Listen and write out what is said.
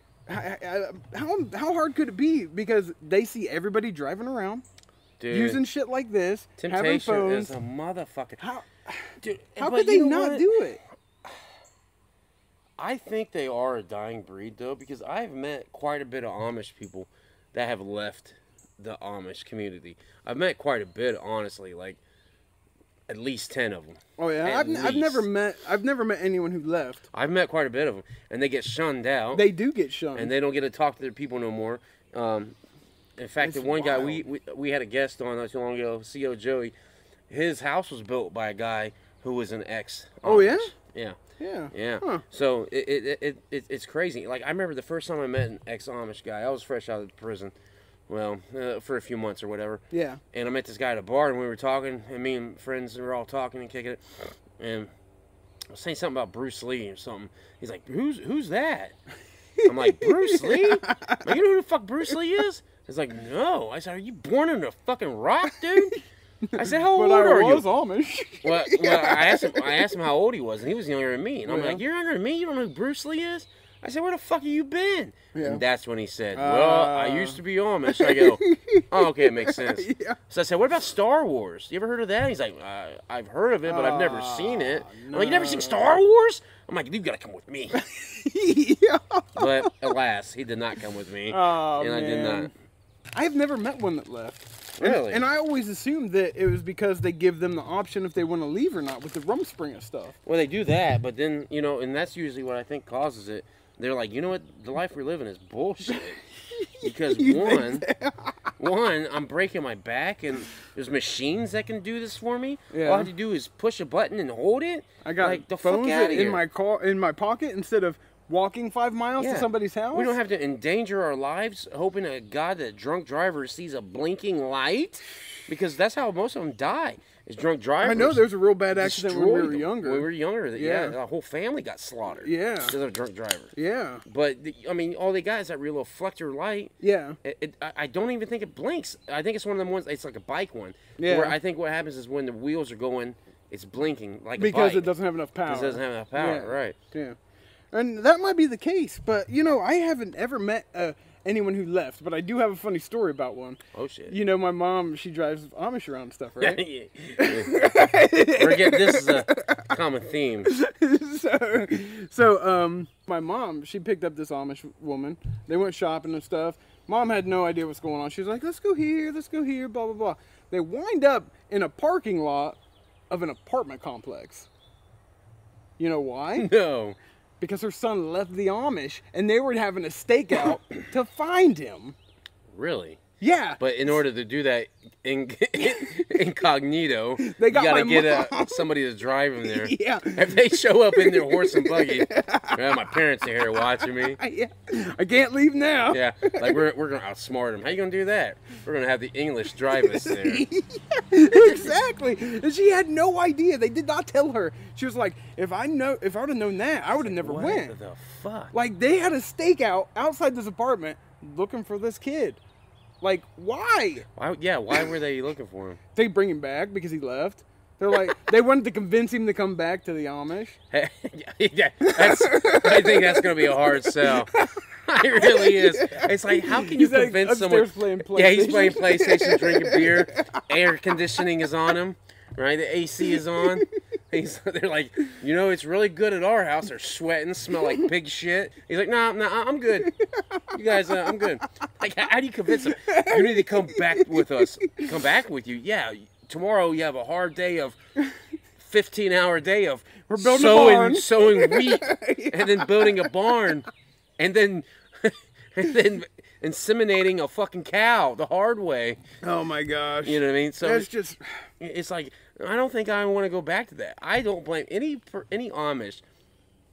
h- h- how how hard could it be? Because they see everybody driving around Dude, using shit like this, having temptation phones. is a motherfucker. how Dude, how but could they you know not what? do it? I think they are a dying breed though, because I've met quite a bit of Amish people that have left the Amish community. I've met quite a bit, honestly, like at least ten of them. Oh yeah, At I've, n- I've never least. met I've never met anyone who left. I've met quite a bit of them, and they get shunned out, They do get shunned. and they don't get to talk to their people no more. Um, in fact, It's the one guy we, wild. we we had a guest on not too long ago, Co Joey, his house was built by a guy who was an ex. Oh, yeah? Yeah. yeah. Yeah. Huh. So it, it, it, it it's crazy. Like I remember the first time I met an ex Amish guy. I was fresh out of prison, well, uh, for a few months or whatever. Yeah. And I met this guy at a bar, and we were talking, and me and friends we were all talking and kicking it, and I was saying something about Bruce Lee or something. He's like, "Who's who's that?" I'm like, "Bruce Lee? Like, you know who the fuck Bruce Lee is?" He's like, "No." I said, "Are you born under a fucking rock, dude?" I said, "How old But I are you?" was Amish. Well, well, I asked him. I asked him how old he was, and he was younger than me. And I'm Yeah. like, "You're younger than me. You don't know who Bruce Lee is?" I said, "Where the fuck have you been?" Yeah. And that's when he said, "Well, I Ah. used to be Amish." I go, "Oh, okay, it makes sense." Yeah. So I said, "What about Star Wars? You ever heard of that?" He's like, uh, "I've heard of it, but I've never Ah, seen it." I'm like, "You never seen Star Wars?" I'm like, "You've got to come with me." yeah. But alas, he did not come with me, Oh, and I did man. not. I've never met one that left. And- Really? And I always assumed that it was because they give them the option if they want to leave or not with the Rumspringa stuff. Well, they do that, but then you know, and that's usually what I think causes it. They're like, you know what, the life we're living is bullshit. Because one, one, I'm breaking my back, and there's machines that can do this for me. All Yeah. I have to do is push a button and hold it. I got like the phones fuck out of in here. my car in my pocket instead of walking five miles Yeah. to somebody's house. We don't have to endanger our lives hoping to God that a drunk driver sees a blinking light, because that's how most of them die. Is drunk drivers. I know there's a real bad accident when we destroyed were them. younger. When we were younger, that- yeah, Yeah. the whole family got slaughtered. Yeah. because of a drunk driver. yeah, But the, I mean, all they got is that real little flector light. yeah, It, it, I I don't even think it blinks. I think it's one of them ones. It's like a bike one. Yeah. Where I think what happens is when the wheels are going, it's blinking like because a bike. it doesn't have enough power. Because it doesn't have enough power, Yeah. right? Yeah, and that might be the case, but you know, I haven't ever met uh, anyone who left. But I do have a funny story about one. Oh shit. You know, my mom she drives Amish around and stuff, right? Forget this is a common theme. so, so um, my mom she picked up this Amish woman. They went shopping and stuff. Mom had no idea what's going on. She was like, "Let's go here, let's go here," blah blah blah. They wind up in a parking lot of an apartment complex. You know Hmm. why? No. because her son left the Amish and they were having a stakeout to find him. Really. Yeah. But in order to do that in, incognito, They got you gotta my get a, somebody to drive them there. Yeah. If they show up in their horse and buggy, well, my parents are here watching me. I, yeah. I can't leave now. Yeah, like we're, we're gonna outsmart them. How you gonna do that? We're gonna have the English drive us there. exactly. And she had no idea. They did not tell her. She was like, if I know if I would have known that, I would have never what went. the fuck? Like they had a stakeout outside this apartment looking for this kid. Like, why? Why, yeah, why were they looking for him? They bring him back because he left. They're like they wanted to convince him to come back to the Amish. yeah, yeah, that's, I think that's gonna be a hard sell. It really is. It's like how can you He's like convince someone? upstairs playing Yeah, he's playing PlayStation. PlayStation, drinking beer. Air conditioning is on him, right? The AC is on. He's, they're like, you know, it's really good at our house. They're sweating, smell like pig shit. He's like, nah, nah, I'm good. You guys, uh, I'm good. Like, how how do you convince him? You need to come back with us. Come back with you. Yeah, tomorrow you have a hard day of 15 hour day of we're building a sowing, barn. sowing wheat and then building a barn and then and then inseminating a fucking cow the hard way Oh my gosh. you know what i mean so That's just it's like i don't think i want to go back to that i don't blame any per- any amish